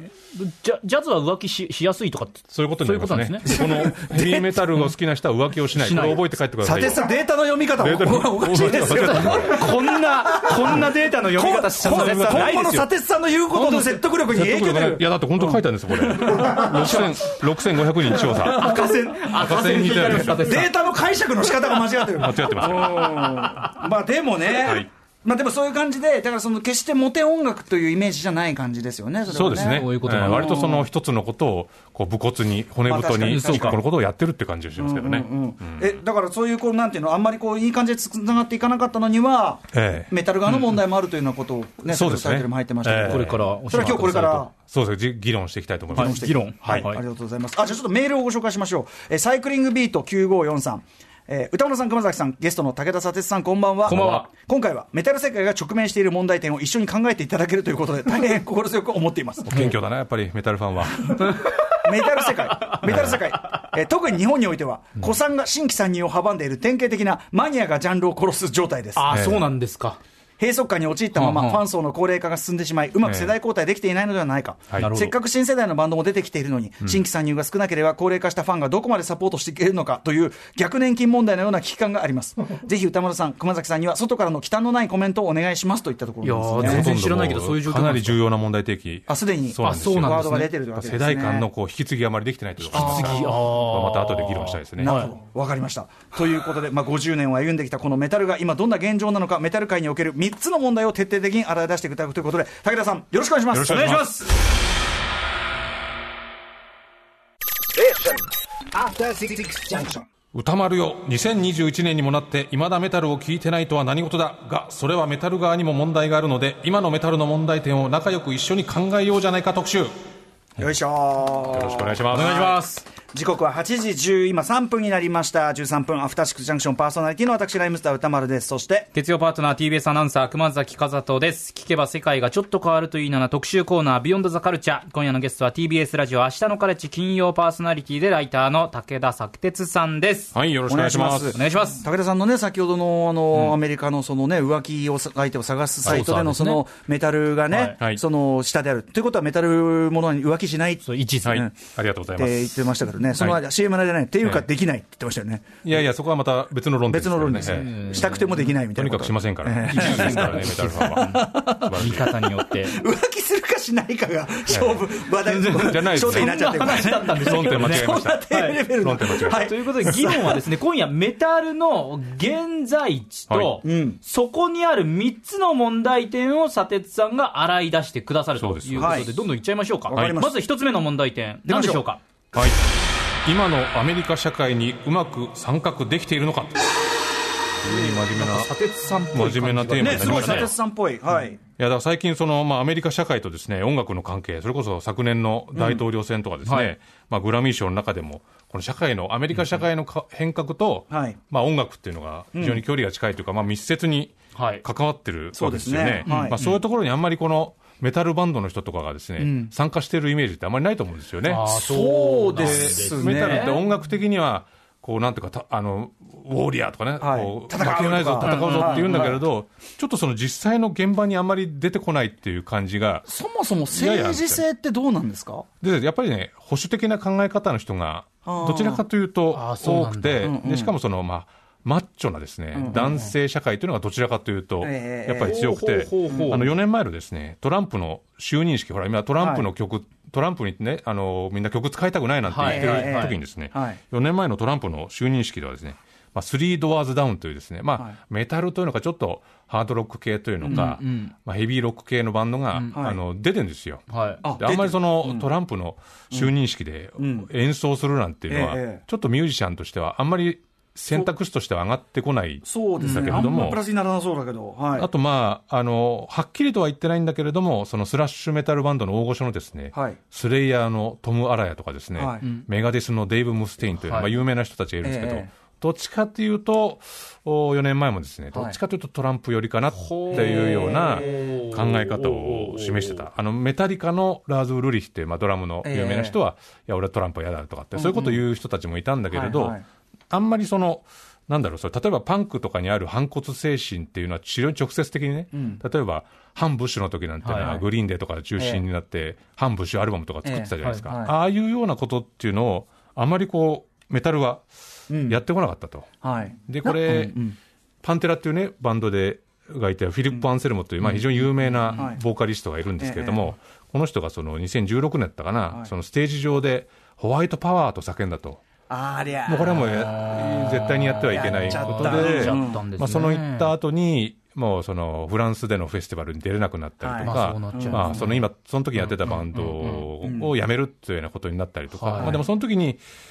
ジャジャズは浮気ししやすいとかってそういうことになりますね。そういうここのヘビーメタルが好きな人は浮気をしない。しないこれ覚えて帰ってくだささいてよ。さ、データの読み方データはのおかしいですよ。こん な、こんなデータの読み方した今ことない後でのすよ砂。鉄さんの言うことの説得力に影響出るい。や、だって本当書いたんですよ、これ。6000 6500人調査。赤線赤線に引いてあるんですよ。データの解釈の仕方が間違ってる。間間違ってますから。まあでもね、まあでもそういう感じで、だからその決してモテ音楽というイメージじゃない感じですよね、それはそうですね、そういうことだえー割とその一つのことをこう武骨に、骨まあ確太かにに、そう一か個のことをやってるって感じがしますけどね。うんうんえだからそういうこうなんていうのあんまりこういい感じでつながっていかなかったのには、ええメタル側の問題もあるというようなことをね、そうですねタイトルも入ってましたけど、ええこれからお知それらはせ今日これからそうですね、じ議論していきたいと思います。はい議論はい、はいありがとうございます。あ、じゃあちょっとメールをご紹介しましょう。えーサイクリングビート9543。えー歌丸さん、熊崎さん、ゲストの武田砂鉄さん、こんばんは。こんばんは今回はメタル世界が直面している問題点を一緒に考えていただけるということ で、大変心強く思っています。謙虚だな、やっぱりメタルファンは。メタル 世界、メタル世界、えー特に日本においては、古参が新規参入を阻んでいる典型的なマニアがジャンルを殺す状態です。ああ、ええそうなんですか。閉塞感に陥ったまはま、あフはあァン層の高齢化が進んでしまい、うまく世代交代できていないのではないか、はいなるほどせっかく新世代のバンドも出てきているのに、新規参入が少なければ、高齢化したファンがどこまでサポートしていけるのかという逆年金問題のような危機感があり ます、ぜひ歌丸さん、熊崎さんには、外からの忌憚のないコメントをお願いしますといったところなんいですやーね。全然知らないけどそういう状況かななんでりすか重要な問題提起。あすでにそうなんですあよそうなんワーでドすねが出てるわけです世ね。代間のこう引き継ぎあまりできてないというところがあり次、ますあねーまた後で議論したいですね。なはるいほど、わかりました。ということで、まあ、50年を歩んできたこのメタルが今、どんな現状なのか、メタル界における3つの問題を徹底的に洗い出していただくということで、武田さん、よろしくお願いします。。よろしくお願いします歌丸よ2021年にもなっていまだメタルを聴いてないとは何事だがそれはメタル側にも問題があるので今のメタルの問題点を仲良く一緒に考えようじゃないか特集よよいしょろしくお願いしまおす願いします。時刻は8時10今3分になりました13分アフターシックスジャンクションパーソナリティの私ライムスター歌丸ですそして月曜パートナー TBS アナウンサー熊崎和人です。聞けば世界がちょっと変わるといいなな特集コーナービヨンドザカルチャー。今夜のゲストは TBS ラジオ明日のカレッジ金曜パーソナリティでライターの武田作哲さんです。はいよろしくお願いしますお願いします。武田さんのね先ほどのあの、アメリカのそのね浮気を相手を探すサイトでのそそうそうのメタルがね、はいその下であるということはメタルものに浮気しないってそう、一時はい、うんありがとうございま言すってましたけどねその間、CM の間ねっていうかできないって言ってましたよね、いやいやそこはまた別の論点別の論理ですええねしたくてもできないみとたいになかこくとしませんから一時です からねメタルファンは素晴見らしい方によって。浮気するかしないかが勝負、話題全然じゃないです焦点になっちゃってるからねだったんです論点間違えました低レベルの論点間違えましたはいということで、議論はですね、今夜、メタルの現在地と、そこにある3つの問題点を砂鉄さんが洗い出してくださるというそこうとでで、すはいどんどんいっちゃいましょうか。わかりましたまず1つ目の問題点、ま何しでょうしょうか。はい今のアメリカ社会にうまく参画できているのか急に真面目な砂鉄さんっぽい感じ真が面目なテーマねすごいね佐哲さんっぽい、はい、いやだから最近その、まあ、アメリカ社会とです、ね、音楽の関係、それこそ昨年の大統領選とかですね、はいまあ、グラミー賞の中でも、この社会の、アメリカ社会のか変革と、はいまあ、音楽っていうのが非常に距離が近いというか、まあ、密接にはい関わってるそわうけでですすねよね。はいまあ、そういうところにあんまりこのメタルバンドの人とかがですね、参加してるイメージってあんまりないと思うんですよね。そうでですメタルねって音楽的には、こうなんていうかた、あのウォーリアーとかね、はいこう戦うとか負けないぞ、戦うぞって言うんだけれど、ちょっとその実際の現場にあんまり出てこないっていう感じが、そもそも政治性ってどうなんですかでやっぱりね、保守的な考え方の人が、あーどちらかというとあーそう多なんくだて、でしかもその、まあ、マッチョなですね、男性社会というのがどちらかというと、ええやっぱり強くて、ほうほうほうほうあの4年前のですねトランプの就任式、ほら、今、トランプの曲、トランプにねあの、みんな曲使いたくないなんて言ってはいはいるはい時にですね、はい4年前のトランプの就任式ではですね、まあ、スリードアーズダウンというですね、まあはいメタルというのか、ちょっとハードロック系というのか、まあ、ヘビーロック系のバンドが、あの出てるんですよ。はい。あであんまりそのトランプの就任式で演奏するなんていうのは、ええちょっとミュージシャンとしては、あんまり選択肢としては上がってこない、そうですねだけあれんどもまプラスにならなそうだけど、はい、あと、まああの、はっきりとは言ってないんだけれども、そのスラッシュメタルバンドの大御所のですね、はいスレイヤーのトム・アラヤとかですね、はいうんメガディスのデイブ・ムステインという、はいまあ、有名な人たちがいるんですけど、ええどっちかというと、お4年前もですね、どっちかというとトランプ寄りかなっていうような考え方を示してた、あのメタリカのラーズ・ウルリヒって、まあ、ドラムの有名な人は、いや、俺はトランプは嫌だとかって、そういうことを言う人たちもいたんだけれど、はいはいあんまりその、なんだろう、それ、例えばパンクとかにある反骨精神っていうのは、治療に直接的にね、例えば、反ブッシュの時なんてのはいはいは、グリーンデーとかで中心になって、反ブッシュアルバムとか作ってたじゃないですか、ええはいああいうようなことっていうのを、あまりこう、メタルはやってこなかったと。はい、で、これ、パンテラっていうね、バンドで、がいてフィリップ・アンセルモという、まあ、非常に有名はないボーカリストがいるんですけれども、この人がその2016年だったかな、そのステージ上でホワイトパワーと叫んだと、ありゃもうこれはもうや絶対にやってはいけないこやっちゃったとやっちで、ゃったんですねまあ、その行った後に、もうそのフランスでのフェスティバルに出れなくなったりとはいまあそうなっちかゃいますね、まあその今、その時やってたバンドをやめるというようなことになったりとか、まあでもその時に、